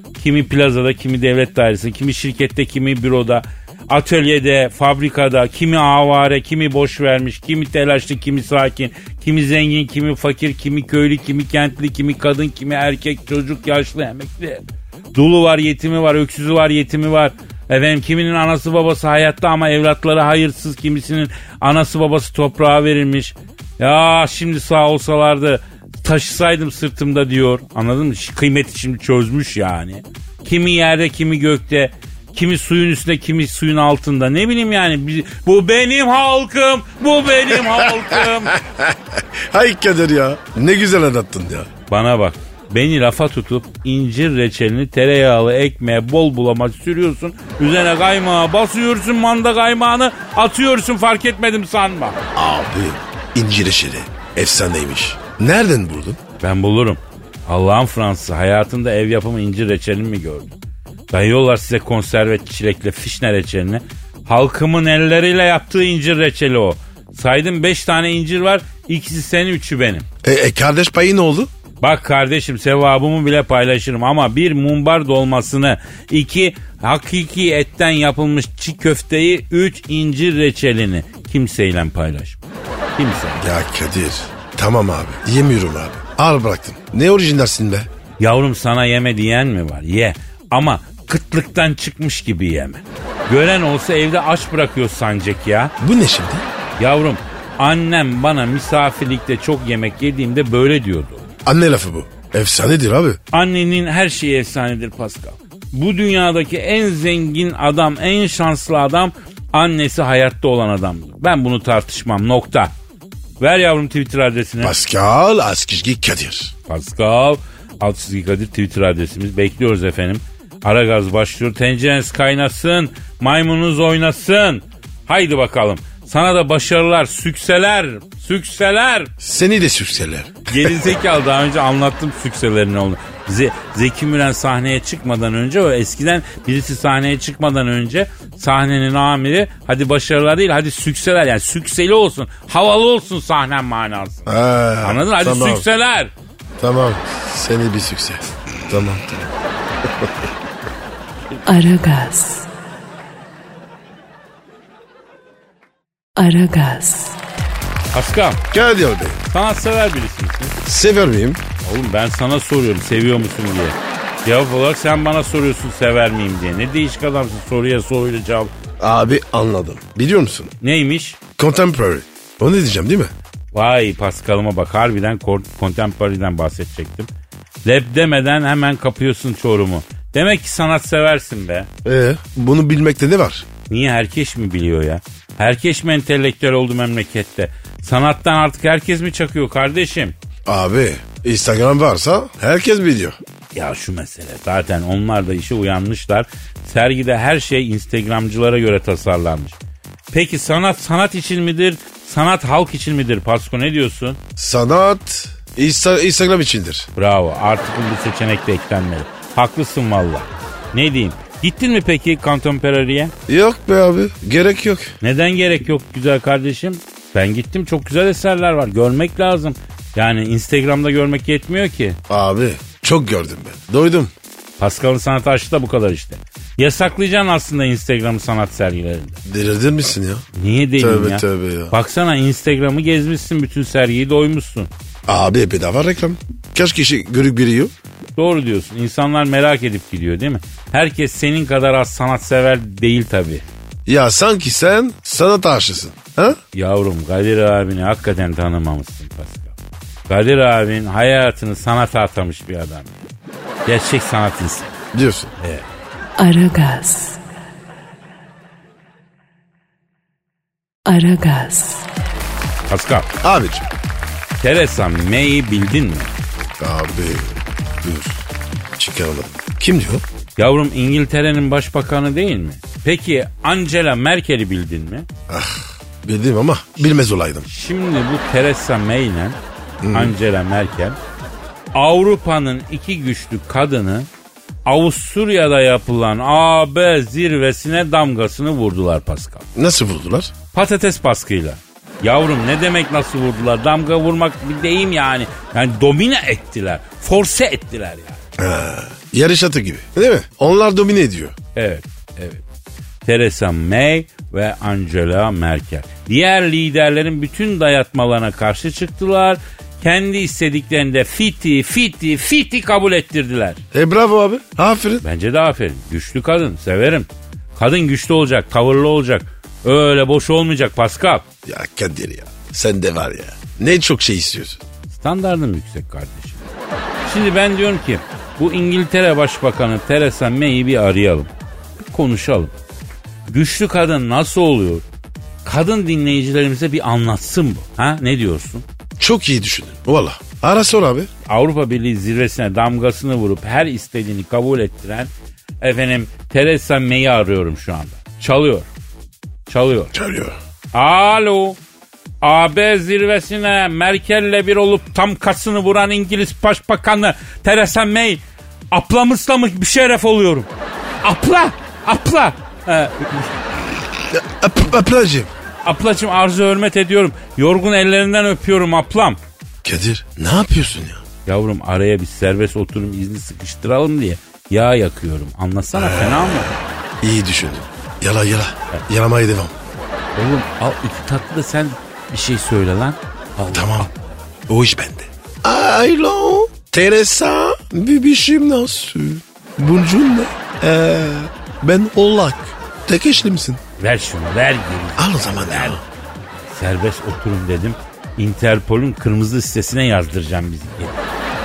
Kimi plazada, kimi devlet dairesi, kimi şirkette, kimi büroda, atölyede, fabrikada, kimi avare, kimi boş vermiş, kimi telaşlı, kimi sakin, kimi zengin, kimi fakir, kimi köylü, kimi kentli, kimi kadın, kimi erkek, çocuk, yaşlı, emekli. Dulu var, yetimi var, öksüzü var, yetimi var. Efendim kiminin anası babası hayatta ama evlatları hayırsız, kimisinin anası babası toprağa verilmiş. Ya şimdi sağ olsalardı taşısaydım sırtımda diyor. Anladın mı? Ş- Kıymeti şimdi çözmüş yani. Kimi yerde, kimi gökte, kimi suyun üstünde, kimi suyun altında. Ne bileyim yani. bi- Bu benim halkım, bu benim halkım. Hay Kadir ya. Ne güzel anlattın ya. Bana bak. Beni lafa tutup incir reçelini tereyağlı ekmeğe bol bulama sürüyorsun. Üzerine kaymağı basıyorsun, manda kaymağını atıyorsun fark etmedim sanma. Abi incir eşeri. Efsaneymiş. Nereden buldun? Ben bulurum. Allah'ın Fransız hayatında ev yapımı incir reçelini mi gördün? Dayıyorlar size konserve çilekle fişne reçelini. Halkımın elleriyle yaptığı incir reçeli o. Saydım 5 tane incir var. ikisi senin, üçü benim. E, e, kardeş payı ne oldu? Bak kardeşim sevabımı bile paylaşırım ama bir mumbar dolmasını, iki hakiki etten yapılmış çiğ köfteyi, üç incir reçelini kimseyle paylaşma. Kimse. Ya Kadir. Tamam abi. Yemiyorum abi. Al bıraktım. Ne orijinalsin be? Yavrum sana yeme diyen mi var? Ye. Ama kıtlıktan çıkmış gibi yeme. Gören olsa evde aç bırakıyor sancak ya. Bu ne şimdi? Yavrum annem bana misafirlikte çok yemek yediğimde böyle diyordu. Anne lafı bu. Efsanedir abi. Annenin her şeyi efsanedir Pascal. Bu dünyadaki en zengin adam, en şanslı adam annesi hayatta olan adamdır. Ben bunu tartışmam nokta. Ver yavrum Twitter adresini. Pascal Askizgi Kadir. Pascal Altçizgi Kadir Twitter adresimiz. Bekliyoruz efendim. Aragaz başlıyor. Tencereniz kaynasın. Maymununuz oynasın. Haydi bakalım. Sana da başarılar, sükseler, sükseler. Seni de sükseler. Geri zekalı daha önce anlattım sükselerin onu. Ze- Zeki Müren sahneye çıkmadan önce o eskiden birisi sahneye çıkmadan önce sahnenin amiri hadi başarılar değil hadi sükseler yani sükseli olsun havalı olsun sahnen manası. Ha, Anladın? Hadi tamam, sükseler. Tamam. Seni bir sükses. Tamam tamam. Aragaz. Aragaz. Askam Kadir Bey. sanatsever birisi misin? Sever miyim? Oğlum ben sana soruyorum seviyor musun diye. Cevap olarak sen bana soruyorsun sever miyim diye. Ne değişik adamsın soruya soruyla cevap. Abi anladım. Biliyor musun? Neymiş? Contemporary. O ne diyeceğim değil mi? Vay Paskal'ıma bak harbiden kor- contemporary'den bahsedecektim. Rap demeden hemen kapıyorsun çorumu. Demek ki sanat seversin be. Ee, bunu bilmekte ne var? Niye herkes mi biliyor ya? Herkes mi entelektüel oldu memlekette? Sanattan artık herkes mi çakıyor kardeşim? Abi Instagram varsa herkes biliyor. Ya şu mesele zaten onlar da işe uyanmışlar. Sergide her şey Instagramcılara göre tasarlanmış. Peki sanat sanat için midir? Sanat halk için midir Pasko ne diyorsun? Sanat Insta- Instagram içindir. Bravo artık bu seçenek de eklenmeli. Haklısın valla. Ne diyeyim? Gittin mi peki Contemporary'e? Yok be abi gerek yok. Neden gerek yok güzel kardeşim? Ben gittim çok güzel eserler var görmek lazım. Yani Instagram'da görmek yetmiyor ki. Abi çok gördüm ben. Doydum. Pascal'ın sanat aşkı da bu kadar işte. Yasaklayacaksın aslında Instagram'ı sanat sergilerinde. Delirdin misin ya? Niye deliyim Tövbe, ya? tövbe ya. Baksana Instagram'ı gezmişsin bütün sergiyi doymuşsun. Abi bedava reklam. Kaç kişi görüp giriyor? Doğru diyorsun. İnsanlar merak edip gidiyor değil mi? Herkes senin kadar az sanatsever değil tabii. Ya sanki sen sanat aşısın. Ha? Yavrum Kadir abini hakikaten tanımamışsın Pascal. Kadir abin hayatını sanata atamış bir adam. Gerçek sanat insanı. Diyorsun. Aragaz. Aragaz. Pascal, Abicim. Teresa May'i bildin mi? Abi dur. Çıkaralım. Kim diyor? Yavrum İngiltere'nin başbakanı değil mi? Peki Angela Merkel'i bildin mi? Bildim ama bilmez olaydım. Şimdi bu Theresa May ile Angela Merkel Avrupa'nın iki güçlü kadını Avusturya'da yapılan AB zirvesine damgasını vurdular Pascal. Nasıl vurdular? Patates baskıyla. Yavrum ne demek nasıl vurdular? Damga vurmak bir deyim yani. Yani domine ettiler. Force ettiler yani. Yarış atı gibi. Değil mi? Onlar domine ediyor. Evet, evet. Theresa May ve Angela Merkel. Diğer liderlerin bütün dayatmalarına karşı çıktılar. Kendi istediklerinde fiti, fiti, fiti kabul ettirdiler. E bravo abi. Aferin. Bence de aferin. Güçlü kadın, severim. Kadın güçlü olacak, tavırlı olacak. Öyle boş olmayacak Pascal. Ya Kadir ya. Sen de var ya. Ne çok şey istiyorsun. Standardım yüksek kardeşim. Şimdi ben diyorum ki bu İngiltere Başbakanı Theresa May'i bir arayalım. Bir konuşalım. Güçlü kadın nasıl oluyor? Kadın dinleyicilerimize bir anlatsın bu. Ha ne diyorsun? Çok iyi düşündün. Valla. Ara sor abi. Avrupa Birliği zirvesine damgasını vurup her istediğini kabul ettiren efendim Theresa May'i arıyorum şu anda. Çalıyor. Çalıyor. Çalıyor. Alo. AB zirvesine Merkel'le bir olup tam kasını vuran İngiliz Başbakanı Theresa May aplamışlamış bir şeref oluyorum. Apla, apla. Ee, Ap- ablacığım. aplacım arzu hürmet ediyorum. Yorgun ellerinden öpüyorum aplam. Kadir ne yapıyorsun ya? Yavrum araya bir serbest oturum izni sıkıştıralım diye yağ yakıyorum. Anlasana fena mı? İyi düşündün. Yala yala. Yalamaya devam. Oğlum al iki tatlı da sen Bir şey söyle lan. Tamam. O iş bende. Alo. Teresa. Bibişim nasıl? Burcun ne? Ee, ben Oğlak. Tek eşli misin? Ver şunu ver geri. Al o zaman al. Serbest oturun dedim. Interpol'ün kırmızı listesine yazdıracağım bizi. diye.